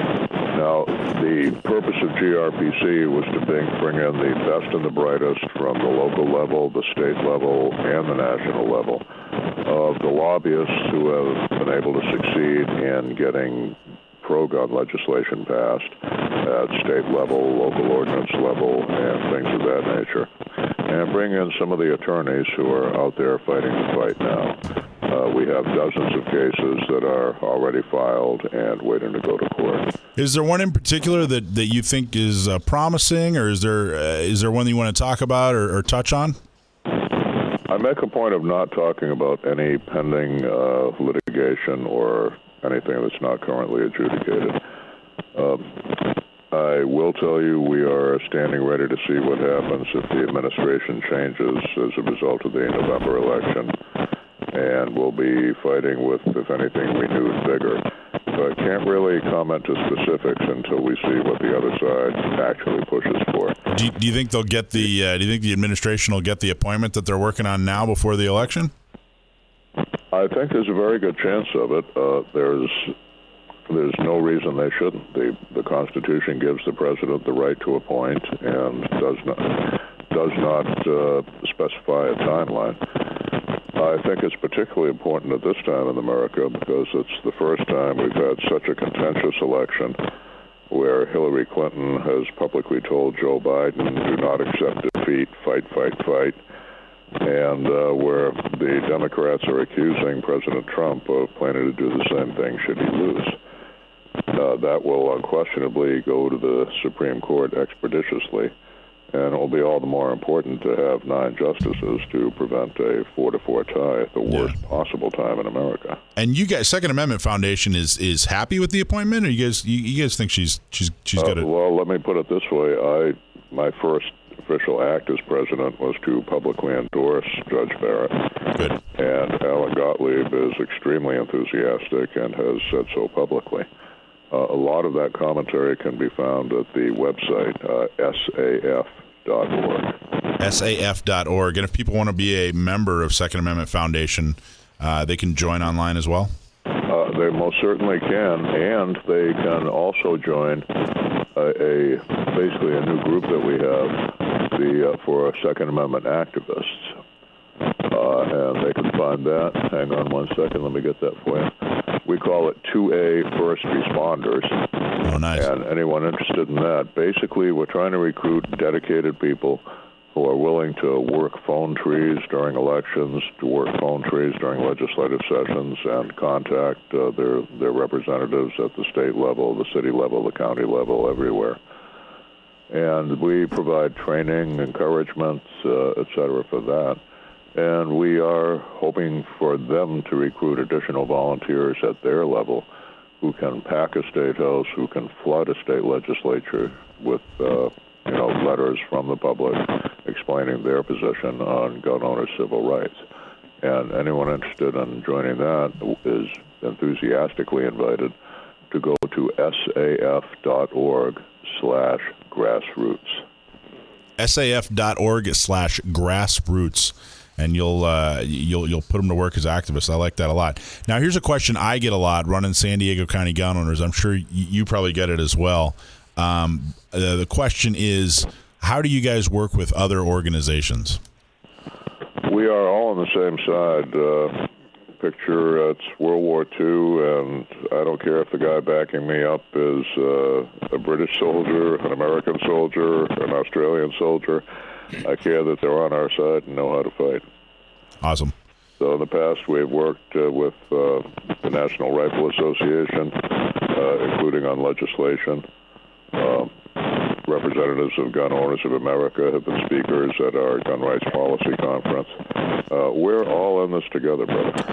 Now, the purpose of GRPC was to bring, bring in the best and the brightest from the local level, the state level, and the national level of the lobbyists who have been able to succeed in getting pro-gun legislation passed at state level, local ordinance level, and things of that nature. And bring in some of the attorneys who are out there fighting the fight now. Uh, we have dozens of cases that are already filed and waiting to go to court. Is there one in particular that, that you think is uh, promising, or is there uh, is there one that you want to talk about or, or, touch on? I make a point of not talking about any pending uh, litigation or anything that's not currently adjudicated. Um, I will tell you we are standing ready to see what happens if the administration changes as a result of the November election, and we'll be fighting with, if anything, renewed vigor. But can't really comment to specifics until we see what the other side actually pushes for. Do you, do you think they'll get the? Uh, do you think the administration will get the appointment that they're working on now before the election? I think there's a very good chance of it. Uh, there's there's no reason they shouldn't. The the Constitution gives the president the right to appoint and does not does not uh, specify a timeline. I think it's particularly important at this time in America because it's the first time we've had such a contentious election where Hillary Clinton has publicly told Joe Biden, do not accept defeat, fight, fight, fight, and uh, where the Democrats are accusing President Trump of planning to do the same thing should he lose. Uh, that will unquestionably go to the Supreme Court expeditiously and it will be all the more important to have nine justices to prevent a four to four tie at the worst yeah. possible time in America. And you guys, Second Amendment Foundation is is happy with the appointment, or you guys you, you guys think she's she's she's uh, got it? Well, let me put it this way: I my first official act as president was to publicly endorse Judge Barrett. Good. And Alan Gottlieb is extremely enthusiastic and has said so publicly. Uh, a lot of that commentary can be found at the website uh, saf.org. saf.org. And if people want to be a member of Second Amendment Foundation, uh, they can join online as well? Uh, they most certainly can, and they can also join a, a basically a new group that we have the uh, for Second Amendment activists. Uh, and they can find that. Hang on one second, let me get that for you. We call it 2A First Responders. Oh, nice. And anyone interested in that, basically, we're trying to recruit dedicated people who are willing to work phone trees during elections, to work phone trees during legislative sessions, and contact uh, their their representatives at the state level, the city level, the county level, everywhere. And we provide training, encouragement, uh, et cetera, for that and we are hoping for them to recruit additional volunteers at their level who can pack a state house, who can flood a state legislature with uh, you know letters from the public explaining their position on gun owners' civil rights. And anyone interested in joining that is enthusiastically invited to go to saf.org slash grassroots. saf.org slash grassroots and you'll uh, you'll you'll put them to work as activists. I like that a lot. Now, here's a question I get a lot running San Diego County gun owners. I'm sure you probably get it as well. Um, uh, the question is, how do you guys work with other organizations? We are all on the same side. Uh, picture it's World War II, and I don't care if the guy backing me up is uh, a British soldier, an American soldier, an Australian soldier. I care that they're on our side and know how to fight. Awesome. So in the past, we've worked uh, with uh, the National Rifle Association, uh, including on legislation. Um, representatives of Gun Owners of America have been speakers at our gun rights policy conference. Uh, we're all in this together, brother.